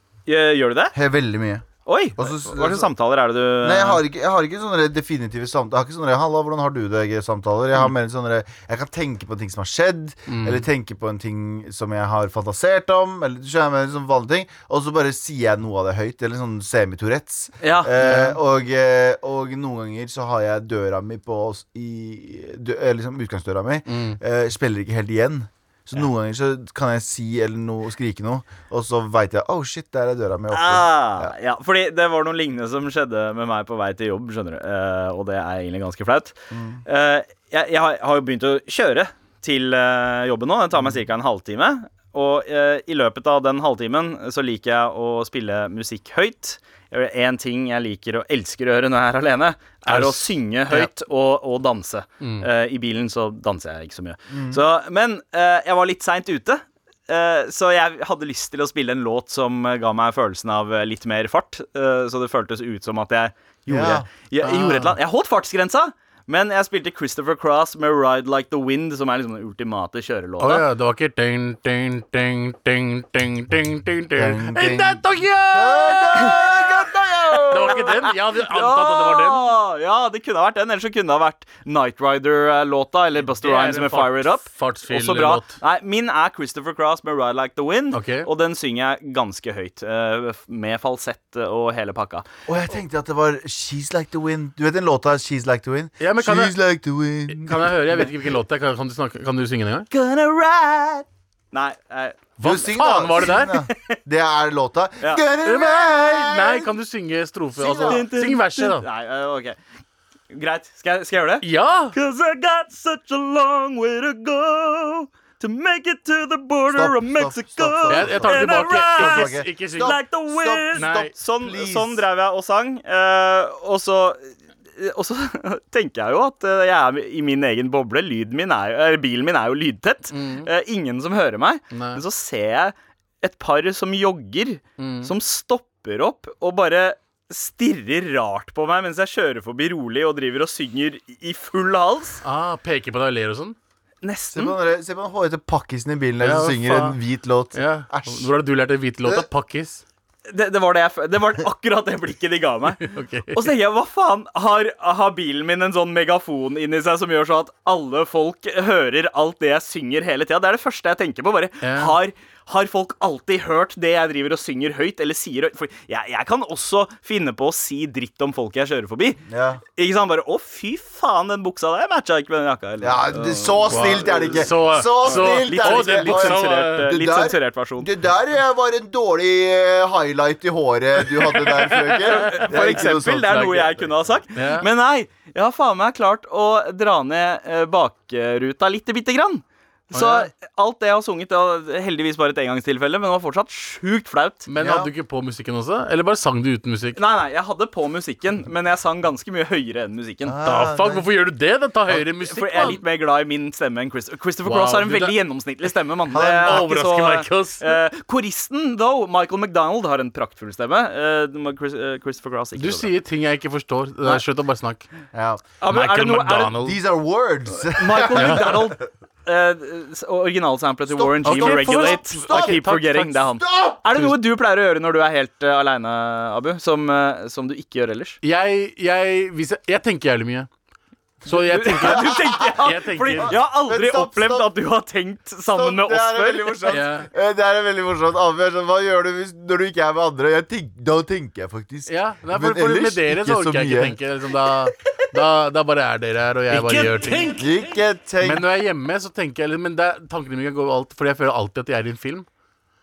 Gjør, gjør du det? He, veldig mye. Oi! Og så- Hva slags samtaler er det du Nei, jeg har ikke, jeg har ikke sånne definitive samtaler. Jeg har ikke sånne 'halla, hvordan har du det?'-samtaler. Jeg har mer sånne Jeg kan tenke på ting som har skjedd, eller tenke på en ting som jeg har fantasert om, eller du skjønner, mer sånn vanlige ting, og så bare sier jeg noe av det høyt. Eller sånn semi-Tourettes. Ja. Eh, og, eh, og noen ganger så har jeg døra mi på s- i, dø, eh, Liksom utgangsdøra mi. Mm. Eh, spiller ikke helt igjen. Så noen ganger så kan jeg si eller noe, skrike noe, og så veit jeg 'oh shit, der er døra mi oppe'. Ah, ja, fordi det var noe lignende som skjedde med meg på vei til jobb, skjønner du. Eh, og det er egentlig ganske flaut. Eh, jeg, jeg har, har jo begynt å kjøre til eh, jobben nå. Det tar meg ca. en halvtime. Og eh, i løpet av den halvtimen så liker jeg å spille musikk høyt. En ting jeg liker og elsker å gjøre når jeg er alene, er å synge høyt og, og danse. Eh, I bilen så danser jeg ikke så mye. Så, men eh, jeg var litt seint ute. eh, Så jeg hadde lyst til å spille en låt som eh, ga meg følelsen av eh, litt mer fart. eh, Så det føltes ut som at jeg gjorde, Ja. jeg, jeg gjorde et eller annet. Jeg holdt fartsgrensa, men jeg spilte Christopher Cross med Ride Like The Wind, som er liksom den ultimate kjørelåta. Å ja, det var ikke ding, ding, ding, ding, ding, ding, ding, ding. Ding, In that Tokyo! Det var ikke den? Jeg hadde antatt at det var den. Ja, ja, det kunne ha vært den. Eller så kunne det ha vært Night Rider-låta eller Buster Det er Rhymes en med fart- Fire It Up. fartsfyll Også bra. låt. Nei, min er Christopher Cross med Ride Like The Wind, Ok. og den synger jeg ganske høyt. eh, med falsett og hele pakka. Og jeg tenkte at det var She's Like The Wind. Du vet den låta She's Like The Wind? Ja, men kan She's Like The Wind. Kan jeg høre? Jeg vet ikke hvilken låt det er. Kan, kan, du snakke, kan du synge den en gang? Gonna ride Nei, eh, Hva Du, syng da, faen var det syng der? da. Det er låta. Ja. Get it right. Nei, kan du synge strofe? Altså, da. syng verset, da. Nei, eh, ok. Greit. Skal jeg, skal jeg gjøre det? Ja! Cause I got such a long way to go to make it to the border Stopp, of stopp, Mexico. stopp, stopp. Jeg, jeg tar det And I rise tilbake. Ikke, Stopp. ikke syng. Stopp. Like the wind. Nei. Stopp, Sånn, please. sånn drev jeg og sang. eh, og så eh, og så tenker jeg jo at eh, jeg er i min egen boble. Lyden min er, jo- eller bilen min er jo lydtett. Eh, ingen som hører meg. Mm. Nei. Men så ser jeg et par som jogger, Mm. som stopper opp og bare stirrer rart på meg mens jeg kjører forbi rolig og driver og synger i full hals. Ah, peker på deg og ler og sånn? Se på Nesten. den, der- se på den hårete pakkisen i bilen der Mm. Ja, som hva synger faen? en hvit låt. Ja. Æsj. Hvor har du lært den hvite låta? Det- Pakkis? Det, det, var det, jeg, f- det var akkurat det blikket de ga meg. Ok. Og så tenker jeg, hva faen, har, har bilen min en sånn megafon inni seg som gjør sånn at alle folk hører alt det jeg synger hele tida? Det er det første jeg tenker på. bare, Ja. har, har folk alltid hørt det jeg driver og synger høyt, eller sier høyt? For jeg, jeg kan også finne på å si dritt om folk jeg kjører forbi. Ja. Ikke sant? Bare, å fy faen, den buksa der matcha ikke med den jakka. Eller, Ja, det, så snilt er det ikke. Så, Så- så- snilt Litt, er Å, det litt, ikke. den litt, buksa var- sensurert, eh, Det litt der- sensurert versjon. Det der eh, var en dårlig eh, highlight i håret du hadde der, frøken. Det For er ikke noe eksempel. sånt. Det er som er noe jeg kunne ha sagt. Ja. Men nei, jeg har faen meg klart å dra ned eh, bakruta lite bitte grann. Så Å, alt det jeg har sunget, det var heldigvis bare et engangstilfelle, men det var fortsatt sjukt flaut. Men Ja. hadde du ikke på musikken også? Eller bare sang du uten musikk? Nei, nei, jeg hadde på musikken, men jeg sang ganske mye høyere enn musikken. Da, Ah, fuck, nei. hvorfor gjør du det? Da Ta høyere musikk, For jeg er mann. litt mer glad i min stemme enn Christopher. Christopher Wow, Cross har en du, veldig det- gjennomsnittlig stemme. Mann. Han Det er ikke overrasker så- meg ikke, ass. Eh, Koristen, though, Michael McDonald, har en praktfull stemme. Eh, men Chris, eh, Christopher Cross ikke Du så bra. sier ting jeg ikke forstår. Det er Slutt å bare snakke. Ja. Ja, men er det Michael noe- er det- McDonald. These are words. Michael McDonald uh, Originalsamplet til Warren G Ok, med Regulate. stopp, stopp. I keep Takk, forgetting, takk, det er han. Stopp! Er det noe du pleier å gjøre når du er helt uh, aleine, Abu? Som, eh, som du ikke gjør ellers? Jeg, jeg, hvis jeg, jeg tenker jævlig mye. Så jeg tenker du tenker, ja, Jeg tenker- fordi jeg har aldri Men stopp, opplevd stopp. at du har tenkt sammen Stopp, med det oss her er veldig før. morsomt. Ja. Eh, Det her er veldig morsomt. Abu er sånn, hva gjør du hvis, når du ikke er med andre? Jeg tenk, da tenker jeg faktisk. Ja, nei, Men for, for ellers med dere så ikke så orker jeg ikke mye. tenke. Liksom, da, da, da bare er dere her, og jeg bare gjør ting. Ikke tenk. Men når jeg er hjemme, så tenker jeg litt- Men det, tankene mine går alt Fordi jeg føler alltid at jeg er i en film.